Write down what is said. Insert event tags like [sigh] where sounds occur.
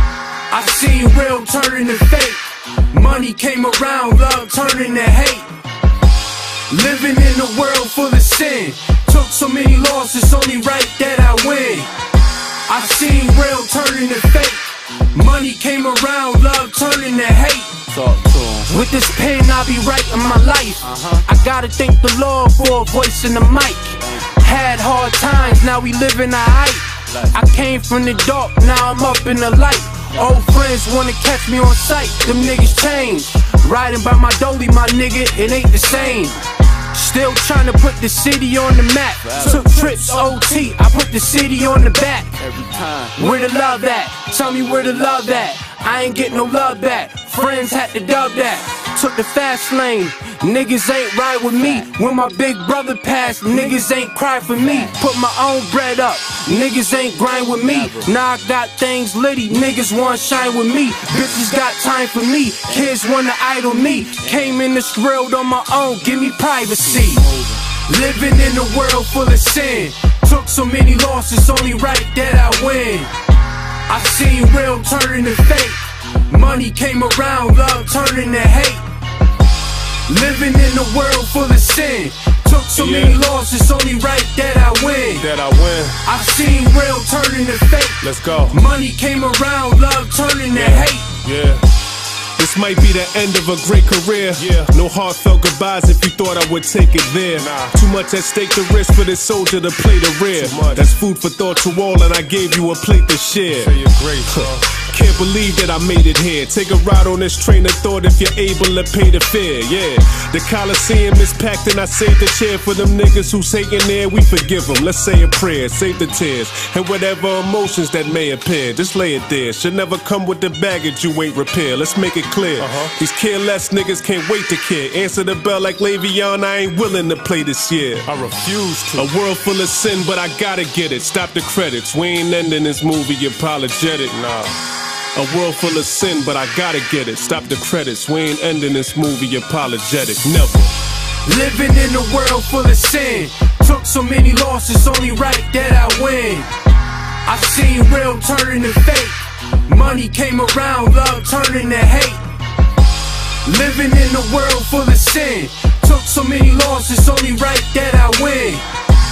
I seen real turning to fake. Money came around, love turning to hate. Living in a world full of sin. Took so many losses, only right that I win. I seen real turning to fake. Money came around, love turning to hate. Talk to him. With this pen, I be writing my life. Uh-huh. I gotta thank the Lord for a voice in the mic. Had hard times, now we living a hype. I came from the dark, now I'm up in the light. Old friends wanna catch me on sight, them niggas change. Riding by my dolly, my nigga, it ain't the same. Still trying to put the city on the map. Took trips OT, I put the city on the back. Where the love at? Tell me where the love at. I ain't get no love back. Friends had to dub that. Took the fast lane. Niggas ain't ride with me. When my big brother passed, niggas ain't cry for me. Put my own bread up. Niggas ain't grind with me. Now I got things litty. Niggas want shine with me. Bitches got time for me. Kids wanna idol me. Came in this world on my own. Give me privacy. Living in a world full of sin. Took so many losses, only right that I win. I seen real turning to fake. Money came around, love turning to hate. Living in a world full of sin. Took so many Yeah. losses, only right that I win. That I win. I've seen real turning to fake. Let's go. Money came around, love turning to hate. Yeah. This might be the end of a great career. Yeah. No heartfelt goodbyes if you thought I would take it there. Nah. Too much at stake to risk for this soldier to play the rear. That's food for thought to all, and I gave you a plate to share. Say you're great, [laughs] bro. Can't believe that I made it here. Take a ride on this train of thought if you're able to pay the fare. Yeah, the Coliseum is packed and I saved the chair for them niggas who's hating there. We forgive them. Let's say a prayer, save the tears and whatever emotions that may appear. Just lay it there. Should never come with the baggage you ain't repair. Let's make it clear. Uh-huh. These careless niggas can't wait to care. Answer the bell like Le'Veon. I ain't willing to play this year. I refuse to. A world full of sin, but I gotta get it. Stop the credits. We ain't ending this movie apologetic. Nah. A world full of sin, but I gotta get it. Stop the credits. We ain't ending this movie apologetic. Never. Living in a world full of sin. Took so many losses, only right that I win. I seen real turning to fake. Money came around, love turning to hate. Living in a world full of sin. Took so many losses, only right that I win.